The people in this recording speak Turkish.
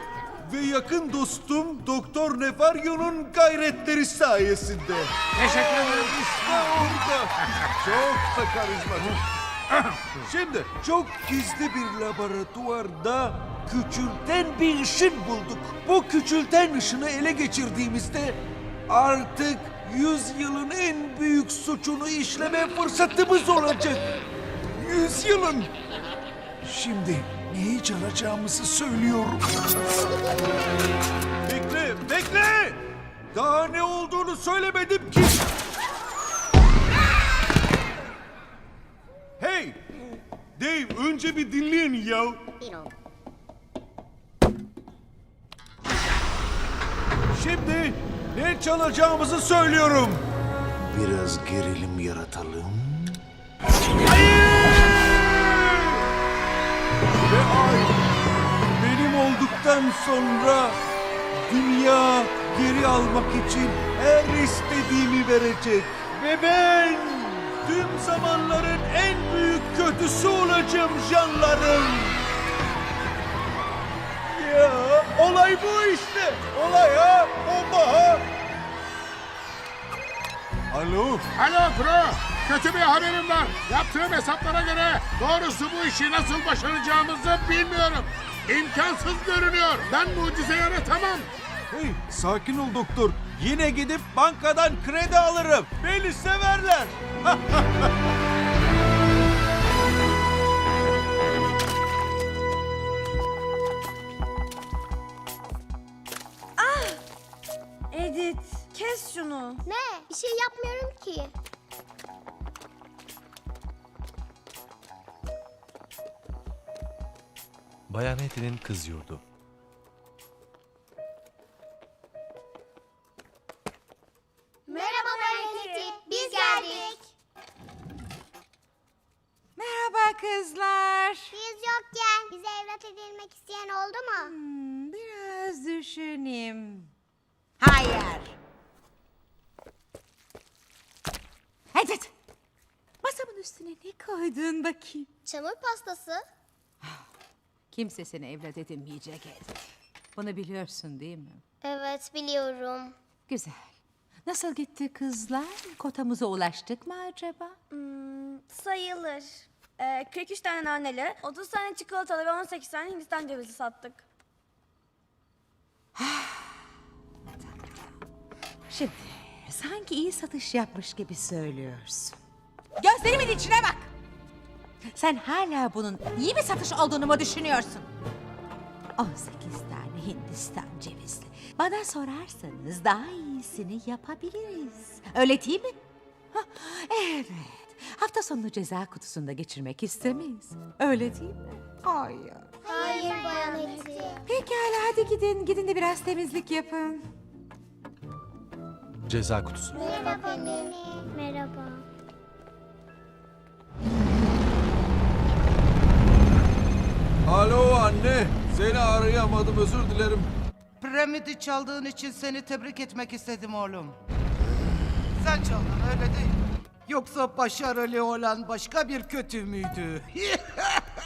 Ve yakın dostum Doktor Nefario'nun gayretleri sayesinde. Teşekkür ederim. İşte orada. Çok da karizmatik. Şimdi çok gizli bir laboratuvarda küçülten bir ışın bulduk. Bu küçülten ışını ele geçirdiğimizde artık yüzyılın en büyük suçunu işleme fırsatımız olacak. Yüzyılın. Şimdi neyi çalacağımızı söylüyorum. Bekle, bekle! Daha ne olduğunu söylemedim ki. Hey! Dave önce bir dinleyin ya. Şimdi ne çalacağımızı söylüyorum. Biraz gerilim yaratalım. Ve ay benim olduktan sonra dünya geri almak için her istediğimi verecek. Ve ben tüm zamanların en büyük kötüsü olacağım canlarım. Ya olay bu işte. Olay Alo. Alo Pro, kötü bir haberim var. Yaptığım hesaplara göre doğrusu bu işi nasıl başaracağımızı bilmiyorum. İmkansız görünüyor. Ben mucize yaratamam. Hey sakin ol doktor. Yine gidip bankadan kredi alırım. Beni severler. Edith, kes şunu. Ne? Bir şey yapmıyorum ki. Bayan Hetty'nin kız yurdu. Merhaba Bayaneti. Biz geldik. Merhaba kızlar. Biz yokken bize evlat edilmek isteyen oldu mu? Hmm, Biraz düşüneyim. Hayır. Hadi. Masamın üstüne ne koydun bakayım? Çamur pastası. Kimse seni evlat edinmeyecek Edith. Bunu biliyorsun değil mi? Evet biliyorum. Güzel. Nasıl gitti kızlar? Kotamıza ulaştık mı acaba? Sayılır. Ee, 43 tane naneli, 30 tane çikolatalı ve 18 tane Hindistan cevizi sattık. Şimdi sanki iyi satış yapmış gibi söylüyorsun. Gözlerimin içine bak. Sen hala bunun iyi bir satış olduğunu mu düşünüyorsun? 18 tane Hindistan cevizli. Bana sorarsanız daha iyisini yapabiliriz. Öyle değil mi? Evet. Hafta sonunu ceza kutusunda geçirmek istemeyiz. Öyle değil mi? Hayır. Hayır Bayaneti. Pekala hadi gidin. Gidin de biraz temizlik yapın. Ceza kutusu. Merhaba Nene. Merhaba. Anne. Seni arayamadım özür dilerim. Piramidi çaldığın için seni tebrik etmek istedim oğlum. Sen çaldın öyle değil. mi? Yoksa başarılı olan başka bir kötü müydü?